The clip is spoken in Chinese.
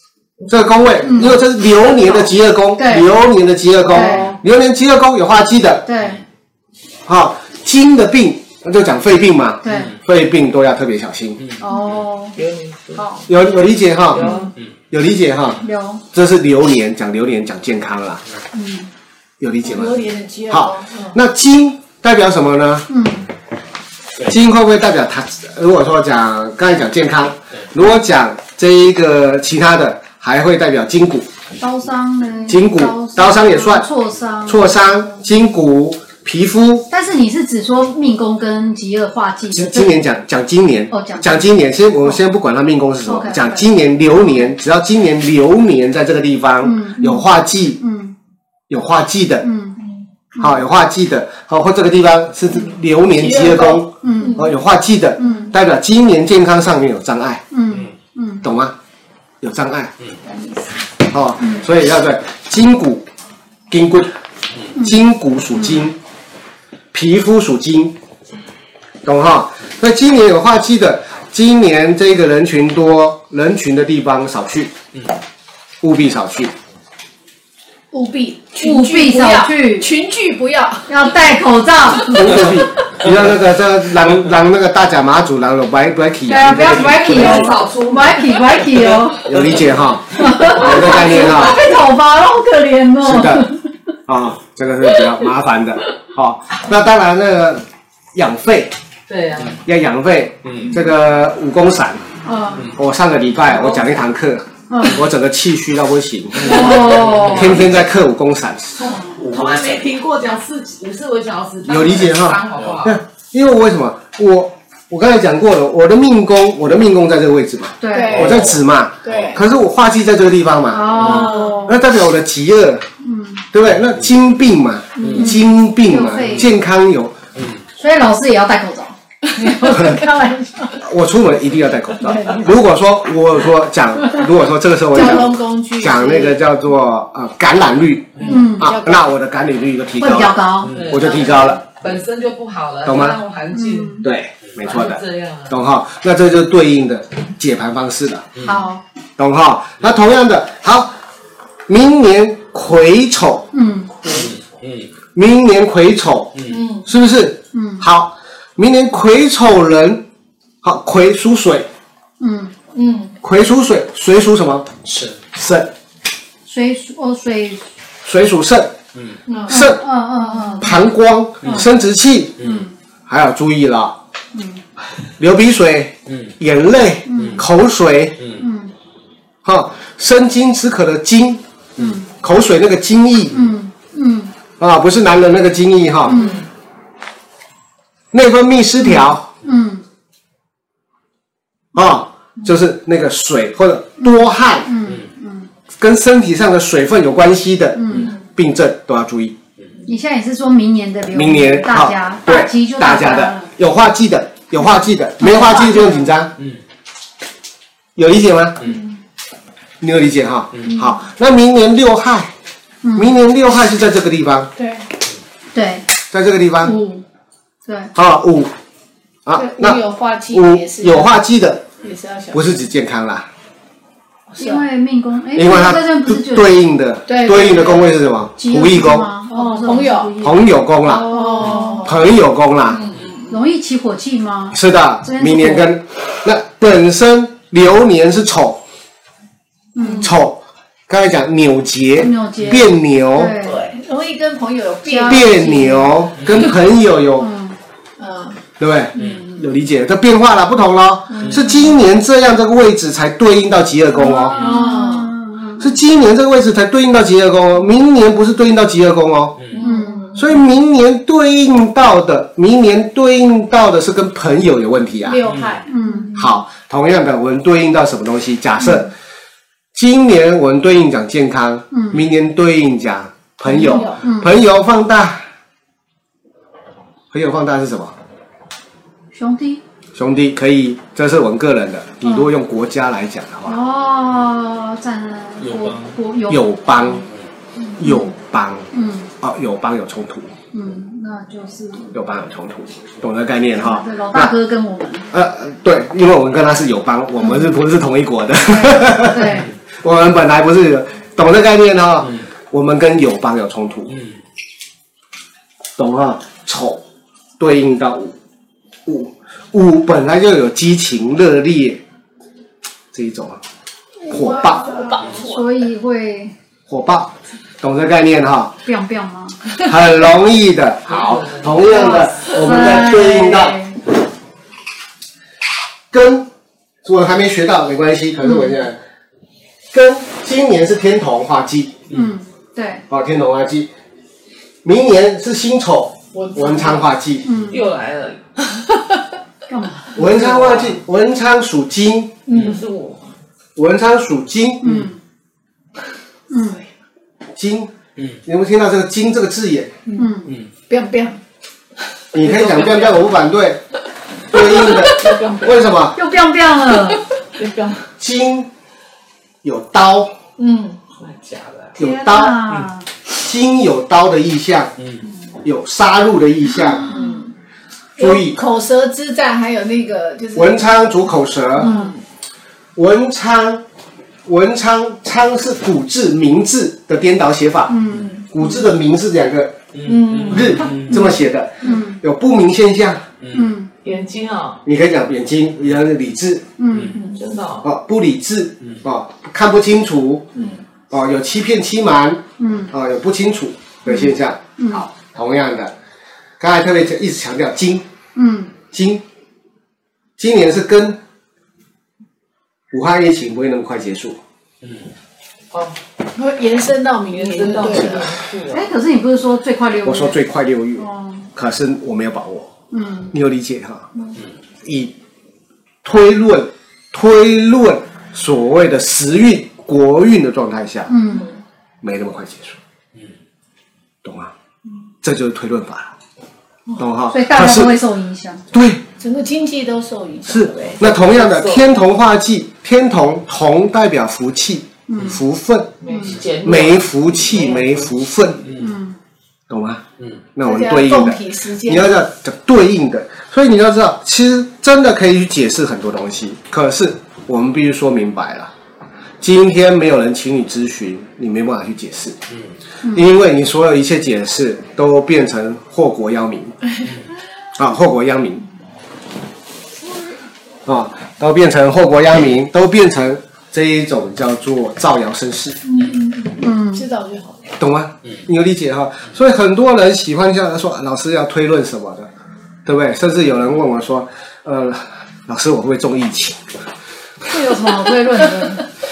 这个宫位，嗯因为这是流年的极恶宫，对流年的极恶宫对，流年极恶宫有画忌的，对啊，金的病，那就讲肺病嘛，对，肺病都要特别小心，哦，流年忌好，有有理解哈，有有理解哈，有，这是流年，讲流年讲健康啦，嗯有理解吗？榴莲的机会，好，嗯那金代表什么呢？嗯基因会不会代表它？如果说讲刚才讲健康，如果讲这一个其他的，还会代表筋骨刀伤呢？嗯筋骨刀伤也算挫伤，挫伤、筋骨、皮肤。但是你是指说命宫跟极恶化忌今的这今年讲讲今年哦讲，哦讲今年，先我们先不管它命宫是什么， OK，讲 OK 今年流年，只要今年流年在这个地方嗯有化忌，嗯有化忌的，嗯好有化忌的，好或这个地方是流年吉吉二恶宫宫，嗯哦有化忌的，嗯代表今年健康上面有障碍。嗯嗯，懂吗？有障碍，哦，所以要对筋骨、筋骨筋骨属金，皮肤属金，懂哈？所以今年有话记得，今年这个人群多、人群的地方少去，嗯，务必少去。务必务必少去群聚不要。要戴口罩，你像那个这狼狼那个大甲马祖狼了，白白起，对啊，不要拐皮要哦，少出拐皮拐皮哦，有理解哈，有这概 念哈。被头发了，好可怜哦。是的，啊、这个是比较麻烦的。好、那当然那个养肺对啊呀、要养肺，嗯，这个武功散，嗯，我上个礼拜我讲了一堂课，嗯我整个气虚到不行，哦，天天在刻武功散。从来没听过讲四级，你是我想要四级，有理解哈三好不好？因为我为什么我我刚才讲过了，我的命宫我的命宫在这个位置嘛，对，我在子嘛，对，可是我化忌在这个地方嘛，哦，那代表我的极恶，嗯，对不对？那金病嘛，金病嘛有，肺健康有，所以老师也要戴口罩，开玩笑，我出门一定要戴口罩。如果说我说讲，如果说这个时候我交讲通工具讲那个叫做呃感染率嗯，啊，那我的感染率就提高会比较了，高，对啊我就提高了。本身就不好了，懂吗加上环嗯境，对，没错的就，这样了。啊懂哈？那这就是对应的解盘方式了，好，懂哈？那同样的，好，明年癸丑，嗯嗯明年癸丑嗯嗯是不是？嗯好，明年癸丑人，好，癸属水，嗯，嗯，癸属水，水属什么？是，肾，水哦水，水属肾，嗯嗯肾嗯嗯嗯膀胱、生殖器，嗯还要注意了，嗯流鼻水、嗯眼泪、口水，嗯嗯哈，生津止渴的津，嗯口水那个津液嗯嗯啊，不是男人那个津液哈，内分泌失调嗯啊，就是那个水或者多汗嗯跟身体上的水分有关系的嗯，病症都要注意。你现在也是说明年的流，明年大好家大吉对就大家的，有话记得，有话记得，没话记就很紧张，嗯有理解吗？嗯，你有理解哈？嗯好，那明年六亥，明年六亥是在这个地方，对，对在这个地方五对，啊五啊对，五那有化气五也是有话记得，也是要小不是指健康啦，是因啊为命宫，哎，因为它这边不是就对对应的对对应的宫位是什么？仆役宫、哦，朋友朋友宫啦，哦，朋友宫啦，容易起火气吗？是的这边，是明年跟那本身流年是丑，嗯丑，刚才讲扭结、扭结别扭、对，对，容易跟朋友有变交别扭，跟朋友有嗯嗯对不对？嗯有理解，这变化了，不同了，嗯是今年这样这个位置才对应到极恶宫哦，哦嗯是今年这个位置才对应到极恶宫哦，明年不是对应到极恶宫哦，嗯所以明年对应到的，明年对应到的是跟朋友有问题啊。六害嗯好，同样的，我们对应到什么东西？假设、今年我们对应讲健康，嗯明年对应讲朋友，朋友嗯朋友放大，朋友放大是什么？兄弟兄弟，可以，这是我们个人的。嗯你如果用国家来讲的话，哦，占友国邦国有友邦，友邦嗯啊，友邦有冲突，嗯，那就是友邦有冲突，懂这概念哈？对老大哥跟我们呃，对，因为我们跟他是友邦，我们是不是同一国的？对我们本来不是懂这概念哈、嗯我们跟友邦有冲突，嗯懂哈？丑对应到五，五五本来就有激情热烈这一种啊，火爆所以会火爆，懂这概念 哈、 biang biang 吗？很容易的。好，同样的，嗯我们再对应到哎跟，如果还没学到没关系，可是我现在、跟今年是天同化忌，嗯对哦，天同化忌，明年是辛丑文文昌化忌，嗯又来 了，干嘛？文昌化忌，文昌属金，嗯，是我，文昌属金，嗯嗯金，嗯你有没有听到这个“金”这个字眼？嗯嗯变变你可以讲变变，我不反对。对应的，不用为什么又 biang biang 了，不用，金有刀嗯嗯真的假的？有天刀，哪！心有刀的意象，嗯，有杀戮的意象。注意，嗯口舌之战，还有那个就是文昌主口舌，嗯，文昌，文昌昌是古字名字的颠倒写法，嗯古字的名是两个嗯日这么写的，嗯有不明现象，嗯眼睛啊，你可以讲眼睛，然后理智嗯真的哦，哦，不理智嗯哦，看不清楚，嗯哦，有欺骗欺瞒，嗯啊、有不清楚的现象。嗯好，同样的，刚才特别一直强调金嗯金，今年是跟武汉疫情不会那么快结束，哦，会延伸到明年，延伸到对这了个去了，哎，可是你不是说最快六月？啊我说最快六月，哦，可是我没有把握，嗯你有理解哈？以推论推论所谓的时运国运的状态下，嗯没那么快结束，懂吗？这就是推论法了，懂哈？哦所以大可家是都会受影响。对。整个经济都受影响。是对，那同样的没错天同化忌，天同同代表福气、嗯福分，没减没福气没福分，嗯懂吗？嗯，那我们大对家应共的，体啊时你间要要对应的，所以你要知道，其实真的可以去解释很多东西，可是我们必须说明白了。今天没有人请你咨询，你没办法去解释，嗯因为你所有一切解释都变成祸国殃 民，啊，祸国殃民，啊，都变成祸国殃民，都变成这一种叫做造谣生事，嗯知道就好。懂吗？你有理解哈？所以很多人喜欢叫他说老师要推论什么的，对不对？甚至有人问我说，呃，老师我会不会中疫情？这有什么好推论 的？